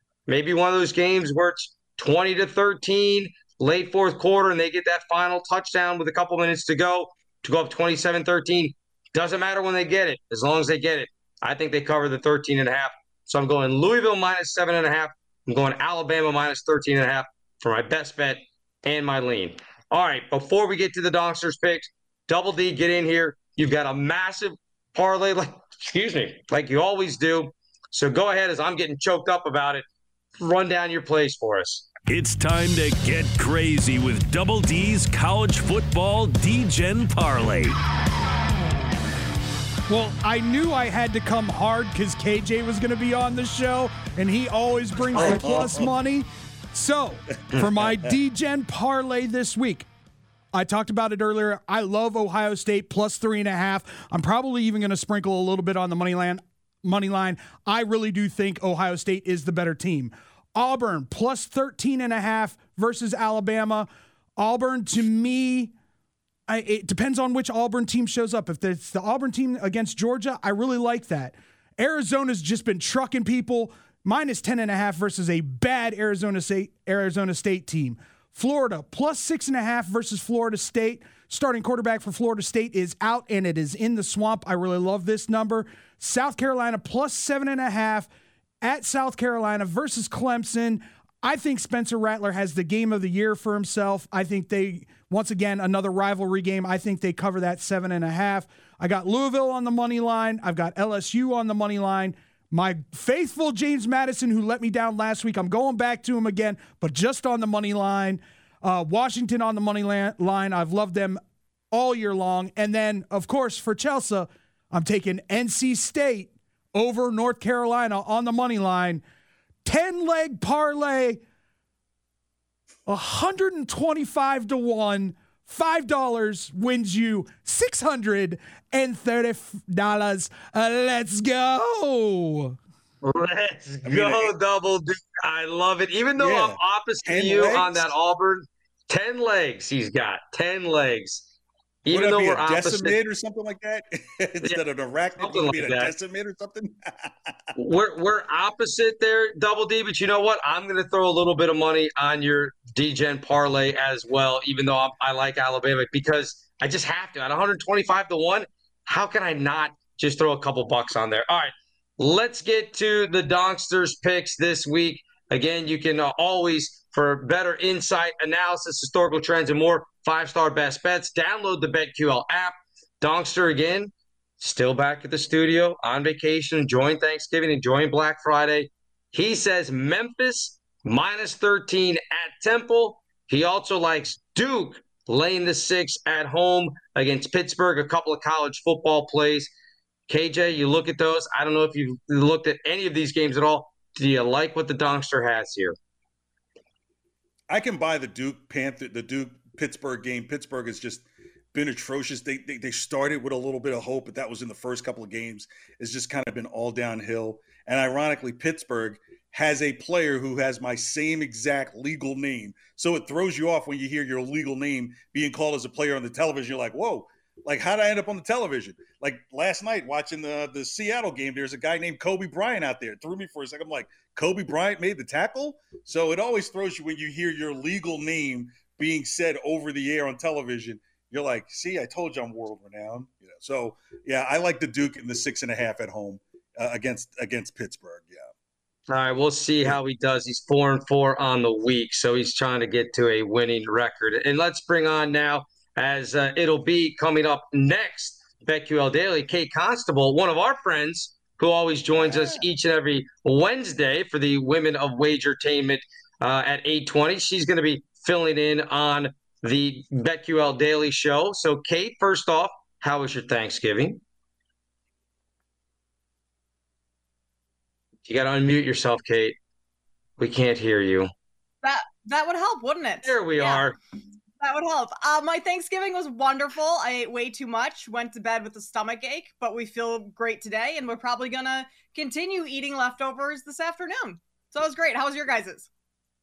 Maybe one of those games where it's 20 to 13, late fourth quarter, and they get that final touchdown with a couple minutes to go to go up 27 13. Doesn't matter when they get it, as long as they get it. I think they cover the 13 and a half. So I'm going Louisville minus seven and a half. I'm going Alabama minus 13 and a half for my best bet and my lean. All right, before we get to the Donksters picks, Double D, get in here. You've got a massive parlay, like excuse me, like you always do. So go ahead as I'm getting choked up about it. Run down your plays for us. It's time to get crazy with Double D's college football DeGen parlay. Well, I knew I had to come hard because KJ was going to be on the show, and he always brings the plus oh. money. So, for my DeGen parlay this week, I talked about it earlier. I love Ohio State plus three and a half. I'm probably even going to sprinkle a little bit on the money line. Money line. I really do think Ohio State is the better team. Auburn plus 13 and a half versus Alabama. Auburn to me I, it depends on which Auburn team shows up. If it's the Auburn team against Georgia, I really like that. Arizona's just been trucking people minus 10 and a half versus a bad Arizona State Arizona State team. Florida plus six and a half versus Florida State. Starting quarterback for Florida State is out and it is in the swamp. I really love this number. South Carolina plus seven and a half at South Carolina versus Clemson. I think Spencer Rattler has the game of the year for himself. I think they once again, another rivalry game. I think they cover that seven and a half. I got Louisville on the money line. I've got LSU on the money line. My faithful James Madison, who let me down last week, I'm going back to him again, but just on the money line. Uh, Washington on the money line. I've loved them all year long. And then, of course, for Chelsea, I'm taking NC State over North Carolina on the money line. 10 leg parlay 125 to 1. $5 wins you $630. Uh, let's go. Let's go, double dude. I love it. Even though yeah. I'm opposite you legs? on that Auburn, 10 legs he's got. 10 legs. Even Would though we're a decimate or something like that instead yeah, of an arachnid, would be like a that. decimate or something. we're we're opposite there, double D. But you know what? I'm going to throw a little bit of money on your DeGen parlay as well, even though I'm, I like Alabama because I just have to at 125 to one. How can I not just throw a couple bucks on there? All right, let's get to the Donksters picks this week. Again, you can uh, always for better insight, analysis, historical trends, and more five star best bets. Download the BetQL app. Donkster again, still back at the studio on vacation, enjoying Thanksgiving, enjoying Black Friday. He says Memphis minus 13 at Temple. He also likes Duke laying the six at home against Pittsburgh, a couple of college football plays. KJ, you look at those. I don't know if you've looked at any of these games at all. Do you like what the Donkster has here? I can buy the Duke Panther, the Duke Pittsburgh game. Pittsburgh has just been atrocious. They, they, they started with a little bit of hope, but that was in the first couple of games. It's just kind of been all downhill. And ironically, Pittsburgh has a player who has my same exact legal name. So it throws you off when you hear your legal name being called as a player on the television. You're like, whoa, like how did I end up on the television? Like last night watching the the Seattle game, there's a guy named Kobe Bryant out there. It threw me for a second. I'm like, Kobe Bryant made the tackle. So it always throws you when you hear your legal name being said over the air on television. You're like, see, I told you I'm world renowned. You know, so yeah, I like the Duke in the six and a half at home uh, against against Pittsburgh. Yeah. All right, we'll see how he does. He's four and four on the week, so he's trying to get to a winning record. And let's bring on now, as uh, it'll be coming up next, BetQL Daily, Kate Constable, one of our friends who always joins us each and every Wednesday for the Women of Wagertainment uh, at 820. She's going to be filling in on the BetQL Daily Show. So, Kate, first off, how was your Thanksgiving? You got to unmute yourself, Kate. We can't hear you. That that would help, wouldn't it? Here we yeah. are. That would help. Uh, my Thanksgiving was wonderful. I ate way too much, went to bed with a stomach ache, but we feel great today, and we're probably gonna continue eating leftovers this afternoon. So it was great. How was your guys's?